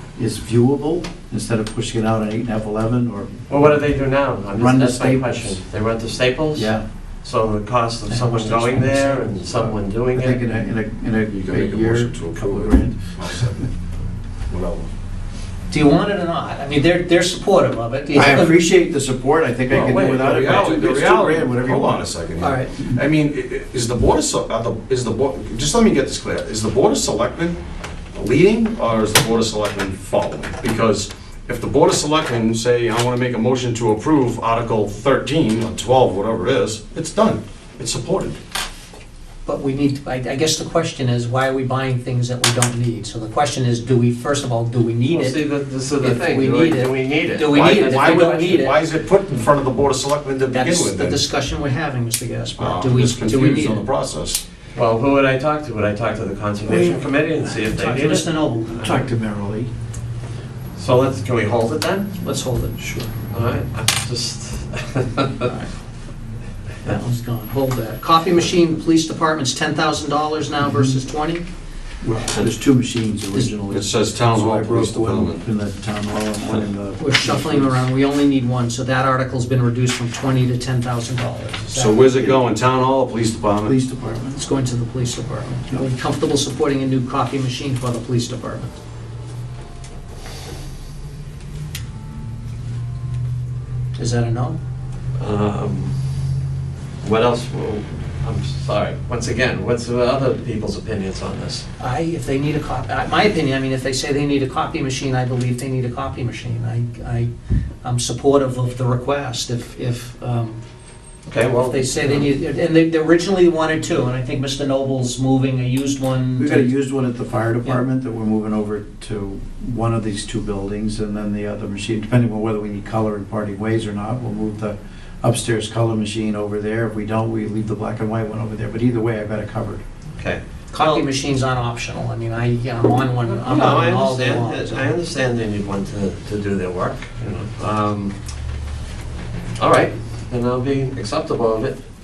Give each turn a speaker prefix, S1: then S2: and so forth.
S1: is viewable, instead of pushing it out on eight and a half, 11, or,
S2: Well, what do they do now? I mean,
S1: Run to
S2: that's my
S1: Staples.
S2: question. They run to Staples?
S1: yeah.
S2: So the cost of someone going there and someone
S1: I
S2: doing
S1: think in
S2: it?
S1: a, in a, in
S3: You
S1: a
S3: can make a
S1: year,
S3: motion to
S1: couple
S3: approve it.
S1: grand.
S3: I'll second. Without-
S4: Do you want it or not? I mean, they're, they're supportive of it.
S1: I appreciate the support, I think I
S2: Well,
S1: can
S2: wait,
S1: do without
S3: The
S1: it, but
S3: reality-
S1: two-
S3: the
S1: it's two
S3: reality-
S1: grand, whatever you
S3: Hold on a
S1: want.
S3: second. here.
S1: All right,
S3: I mean, i- i- is the board of, Se- are the- is the board, just let me get this clear. Is the board of selectmen leading or is the board of selectmen following? Because if the board of selectmen say, I want to make a motion to approve Article 13 or 12, whatever it is, it's done. It's supported.
S4: But we need, I, I guess the question is, why are we buying things that we don't need? So the question is, do we, first of all, do we need
S2: Well, see,
S4: it?
S2: the- this is the
S4: If
S2: thing,
S4: we
S2: do we
S4: need it,
S2: do we need it?
S4: do we
S3: Why-
S4: need it? If
S3: why
S4: we
S3: would-
S4: don't need it-
S3: Why is it put in front of the board of selectmen to begin
S4: That's
S3: with
S4: the
S3: then?
S4: discussion we're having, Mr. Gaspar.
S3: Uh,
S4: Do
S3: I'm
S4: we,
S3: just
S4: do we
S3: confused
S4: need
S3: on the
S4: it?
S3: process.
S2: Well, who would I talk to? Would I talk to the Conservation
S1: Wait.
S2: Committee and see if they
S4: Talk to
S2: need
S4: Mr.
S2: it?
S4: Noble.
S1: talk to Merrill
S2: So let's, can we hold it then?
S4: Let's hold it.
S1: Sure.
S2: All right, I'm just,
S4: That one's gone. Hold that. Copy machine, police department's ten thousand dollars now versus twenty?
S1: Well, there's two machines originally.
S3: It says Town
S1: So I
S3: Hall Police
S1: broke one
S3: Department.
S1: In the town hall and one in the.
S4: We're shuffling around. We only need one, so that article's been reduced from twenty to ten thousand dollars.
S3: So where's it going? Town Hall or Police Department?
S1: Police department.
S4: It's going to the police department. Are we comfortable supporting a new copy machine for the police department? Is that a no?
S2: um, what else? will- I'm sorry, once again, what's the other people's opinions on this?
S4: I, if they need a copy, my opinion, I mean, if they say they need a copy machine, I believe they need a copy machine. I, I, I'm supportive of the request if, if, um,
S2: Okay, well.
S4: if they say they need, and they they originally wanted two, and I think Mr. Noble's moving a used one.
S1: We've
S4: to-
S1: got a used one at the fire department that we're moving over to one of these two buildings, and then the other machine, depending on whether we need color in parting ways or not, we'll move the upstairs color machine over there. If we don't, we leave the black and white one over there, but either way, I've got it covered.
S2: Okay.
S4: Copy machines aren't optional. I mean, I, I'm on one, I'm
S2: No,
S4: on
S2: I
S4: one all day long.
S2: understand,
S4: so-
S2: I understand they need one to, to do their work, you know. Um, All right, then I'll be acceptable of it.